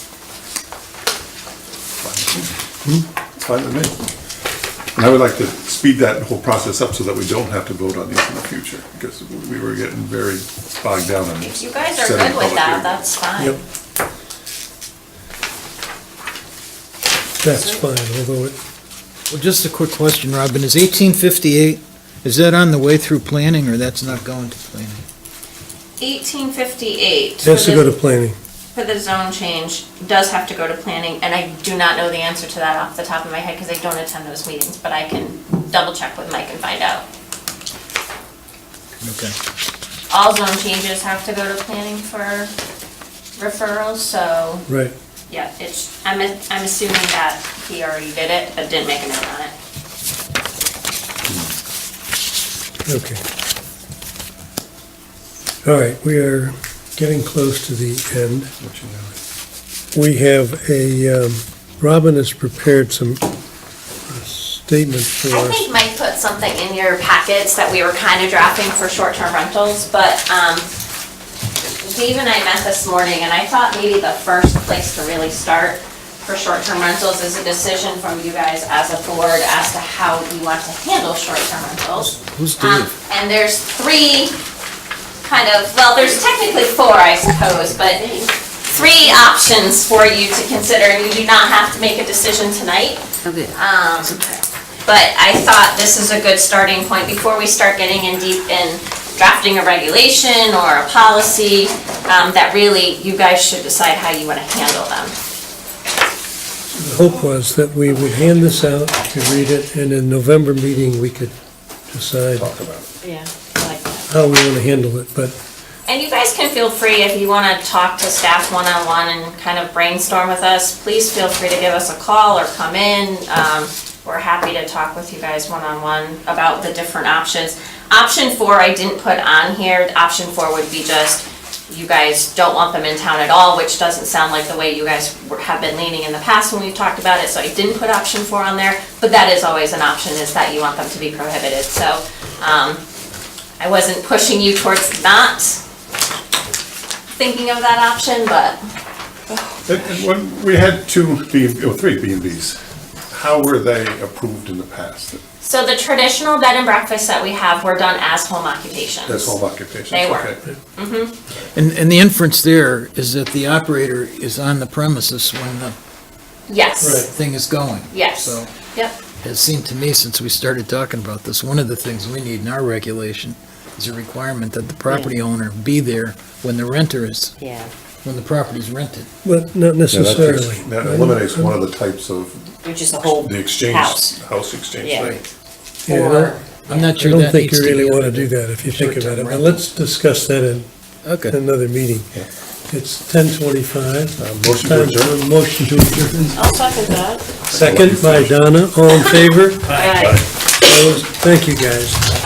It's Hmm? fine with me. And I would like to speed that whole process up so that we don't have to vote on these in the future, because we were getting very bogged down in. If you guys are setting good with public that, hearing. that's fine. Yep. That's fine, although it, well, just a quick question, Robin, is eighteen fifty-eight, is that on the way through planning, or that's not going to planning? Eighteen fifty-eight. Has to go to planning. For the zone change, does have to go to planning, and I do not know the answer to that off the top of my head, because I don't attend those meetings, but I can double check with Mike and find out. Okay. All zone changes have to go to planning for referrals, so, Right. yeah, it's, I'm, I'm assuming that he already did it, but didn't make a note on it. Okay. All right, we are getting close to the end. What you know. We have a, um, Robin has prepared some uh, statements for I us. think Mike put something in your packets that we were kind of drafting for short-term rentals, but um, Dave and I met this morning, and I thought maybe the first place to really start for short-term rentals is a decision from you guys as a board as to how you want to handle short-term rentals. Who's Um, Dave? And there's three kind of, well, there's technically four, I suppose, but three options for you to consider, and you do not have to make a decision tonight. Um, Okay. But I thought this is a good starting point before we start getting in deep in drafting a regulation or a policy, um, that really you guys should decide how you wanna handle them. The hope was that we would hand this out, to read it, and in November meeting, we could decide Yeah. how we want to handle it, but And you guys can feel free, if you wanna talk to staff one-on-one and kind of brainstorm with us, please feel free to give us a call or come in. Um, we're happy to talk with you guys one-on-one about the different options. Option four, I didn't put on here, option four would be just, you guys don't want them in town at all, which doesn't sound like the way you guys were- have been leaning in the past when we've talked about it, so I didn't put option four on there, but that is always an option, is that you want them to be prohibited, so, um, I wasn't pushing you towards not thinking of that option, but And- and when we had two B, and- oh, three B and Bs. How were they approved in the past? So the traditional bed and breakfasts that we have were done as home occupations. That's all occupations. They were. okay. And, and the inference there is that the operator is on the premises when the Yes, thing is going. So, yes, yep. it seemed to me, since we started talking about this, one of the things we need in our regulation is a requirement that the property owner be there when the renter is, Yeah. when the property's rented. but not Yeah, that takes- necessarily. That eliminates one of the types of Which is the whole the exchange, house. house exchange Yeah. thing. Yeah, Or, I'm not I sure don't that think needs you to be. really want to under do the- that if you think about it, Short-term but let's discuss that in Okay. another meeting. Yeah. It's ten twenty-five. motion to adjourn. Motion to Oh, adjourn. I'll second that. Second by Donna, all in favor? Aye. Opposed? Thank you, guys.